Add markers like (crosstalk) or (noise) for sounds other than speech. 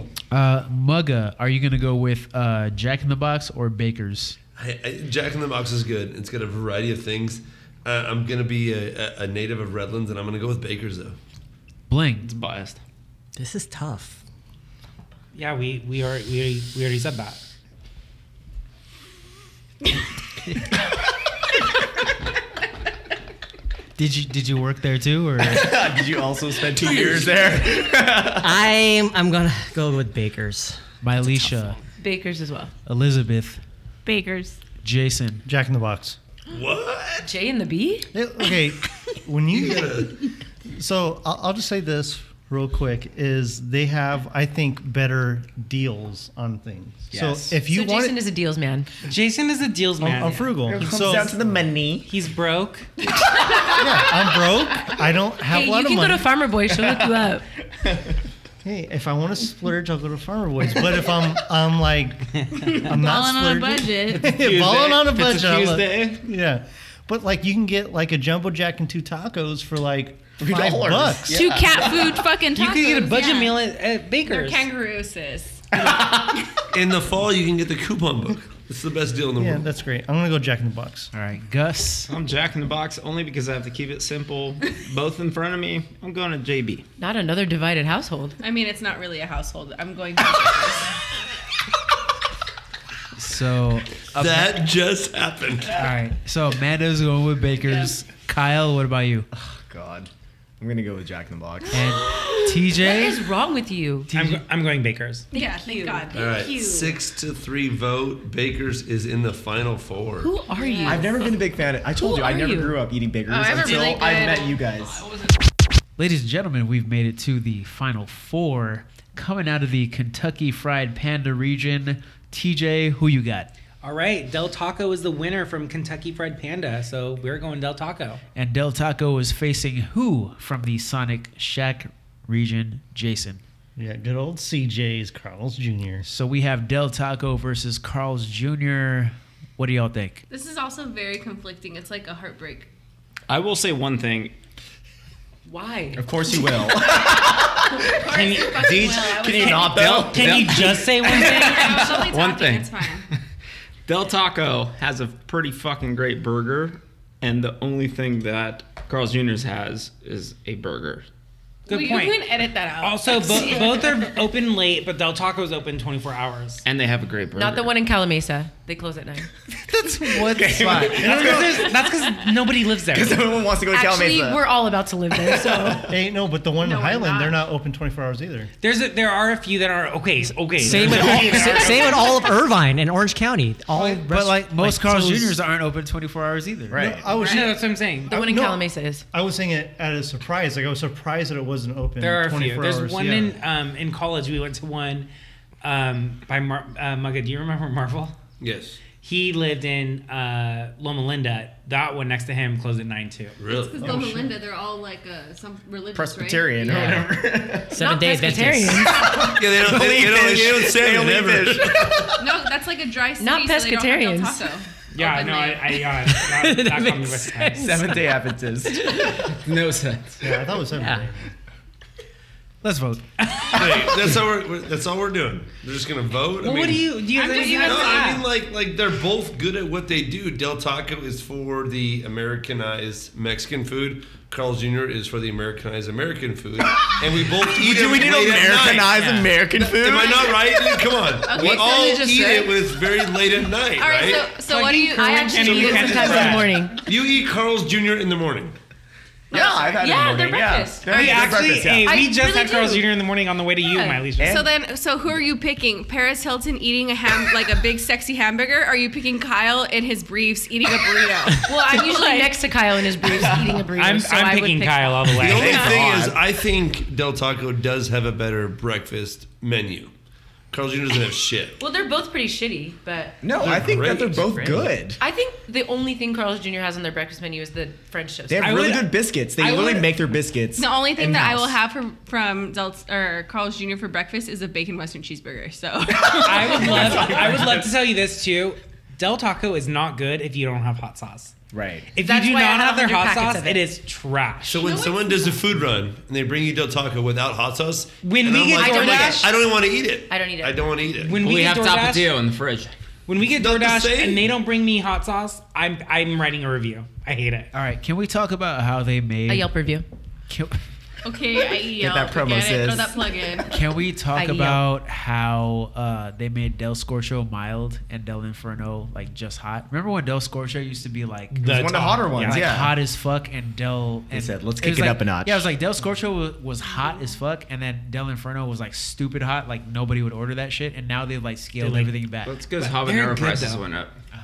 Uh, Mugga, are you going to go with uh, Jack in the Box or Baker's? I, I, Jack in the Box is good. It's got a variety of things. Uh, I'm gonna be a, a, a native of Redlands, and I'm gonna go with Baker's though. Bling. It's biased. This is tough. Yeah, we we are we already, we already said that. Did you did you work there too, or (laughs) Did you also spend two years there? (laughs) (laughs) I'm I'm gonna go with Baker's. my Alicia, Bakers as well. (laughs) Elizabeth, Bakers. Jason? Jack in the Box. What? What, Jay and the Bee? okay, when (laughs) you so I'll, I'll just say this real quick is they have I think better deals on things. Yes. So if you So want, Jason is a deals man. Jason is a deals I'm- man. I'm frugal. It comes So- down to the money. He's broke. yeah, I'm broke. I don't have Hey, a you lot of can money. go to Farmer Boy. She'll look you up. (laughs) Hey, if I want to splurge, I'll go to Farmer Boys. But if I'm, I'm like, (laughs) I'm not Balling on a splurging. budget. Yeah, (laughs) balling on a If budget. it's a I'm like- Tuesday. yeah, but like you can get like a jumbo jack and two tacos for like Three five dollars. bucks. Two cat food fucking tacos. You could get a budget yeah. meal at, at They're Baker's. kangaroos, sis. In the fall, you can get the coupon book. It's the best deal in the Yeah, world. that's great. I'm gonna go Jack in the Box. All right, Gus. I'm Jack in the Box only because I have to keep (laughs) it simple. Both in front of me. I'm going to JB. Not another divided household. I mean, it's not really a household. I'm going. To- So up- (laughs) That just happened. All right. So Amanda's going with Baker's. Kyle, what about (gasps) you? God. I'm going to go with Jack in the Box. And What TJ. is wrong with you? I'm, go- I'm going Baker's. yeah, thank God. Thank All right, you. six to three vote. Bakers is in the final four. Who are you? I've never been a big fan. Of, I told Who you I are never you? grew up eating bakers Oh, I have a until really I good- met you guys. Ladies and gentlemen, we've made it to the final four. Coming out of the Kentucky Fried Panda region, TJ, who you got? (laughs) All right, Del Taco is the winner from Kentucky Fried Panda, so we're going Del Taco. And Del Taco is facing who from the Sonic Shack region, Jason? Yeah, good old CJ's Carl's Jr. So we have Del Taco versus Carl's Jr. What do y'all think? (laughs) This is also very conflicting. It's like a heartbreak. I will say one thing. Why? Of course you (laughs) will. Can you, Can you not, Bill? Can you just say (laughs) one thing? One One thing. thing. It's fine. (laughs) Del Taco has a pretty fucking great burger, and the only thing that Carl's Jr.'s has is a burger. Good Well, (laughs) point. You can edit that out. Oh. Also, bo- both are open late, but Del Taco's open 24 hours. And they have a great burger. Not the one in Calamesa. They close (laughs) at nine. (laughs) That's one spot. That's because nobody lives there. Everyone wants to go to Actually, Calamesa. we're all about to live there. So (laughs) Hey, no, but the one No, in I'm Highland, not. they're not open 24 hours either. There's a, there are a few that are okay. s- Okay, Same with (laughs) there's a few all, that sa- are- same with all of Irvine and Orange County. All But rest- like most Carl's those- Jr.'s aren't open 24 hours either. right. I was, No, that's what I'm saying. the one in No. Calamesa is. I was saying it at a surprise. Like I was surprised that it wasn't open. There are a 24 few. There's hours. one yeah. in um, in college. We went to one um, by Mar- uh, Mugga. Do you remember Marvel? Yes. He lived in uh, Loma Linda. That one next to him closed at nine too. Really? Because Loma Linda, they're all like uh, some religious Presbyterian Right? or Yeah. (laughs) whatever. seven Not days Presbyterian. (laughs) Yeah, they don't, they, they don't, they don't say it (laughs) ever. No, that's like a dry city. Not so they don't have Del pescatarians. Taco. Yeah, Open no, I, late. I yeah, that, that caught me by surprise. Seventh day Adventist. no sense. Yeah, I thought it was seven. days. Let's vote. Wait, that's all we're, we're- that's all we're doing. We're just gonna vote. I Well, what do mean- you do? You have I'm just anything gonna No, else? I mean like like they're both good at what they do. Del Taco is for the Americanized Mexican food. Carl's Jr. is for the Americanized (laughs) American food, and we both eat Do it we need late at night. Americanized American food? Am I (laughs) not right? Come on, Okay, we so all you just eat said- it when it's very late at night, All right, right? so so what do you? I Actually, actually eat it eat sometimes in the morning. you eat Carl's Jr. in the morning. Yeah, I've had it in the Yeah, morning, they're yeah. breakfast. They're We good actually, breakfast, yeah. hey, I we just really had Carl's do. Jr. in the morning on the way to you, my least. So then, so who are you picking? Paris Hilton eating a ham, like a big sexy hamburger? Or are you picking Kyle in his briefs eating a (laughs) burrito? Well, I'm usually next to Kyle in his briefs eating a burrito. I'm, so I I'm would picking pick- Kyle all the way. The only Yeah. thing is, I think Del Taco does have a better breakfast menu. Carl's Jr. doesn't have shit. Well, they're both pretty shitty, but No, I think that they're great. both good. I think the only thing Carl's Jr. has on their breakfast menu is the French toast. They have I really would- good biscuits. They I literally would- make their biscuits. the only thing that I will have in-house. from from Del or Carl's Jr. for breakfast is a bacon western cheeseburger. (laughs) So (laughs) I would (laughs) love, I would love to tell you this too. Del Taco is not good if you don't have hot sauce. Right. If That's you do why I not had have their 100 hot packets sauce, of it. it is trash. So when someone does a food run and they bring you Del Taco without hot sauce, When and we I'm get like, "Oh DoorDash- I don't even want to eat it. I don't eat it. I don't want to eat it. when We, we, get have DoorDash, Tapatio in the fridge. When we get Not the DoorDash same. and they don't bring me hot sauce, I'm I'm writing a review. I hate it. All right. Can we talk about how they mat a Yelp review. okay, I eat Get that promo, It, throw sis. that plug in. Can we talk Ay, yo. about how uh, they made Del Scorcho mild and Del Inferno like just hot? Remember when Del Scorcho used to be like It was one of the hotter ones, like, yeah. hot as fuck, and Del and said, "Let's was kick it like- up a notch." Yeah, I was like Del Scorcho was, was hot as fuck, and then Del Inferno was like stupid hot, like nobody would order that shit, and now they've like scaled They're like, everything back. That's because they're habanero good, prices though. went up.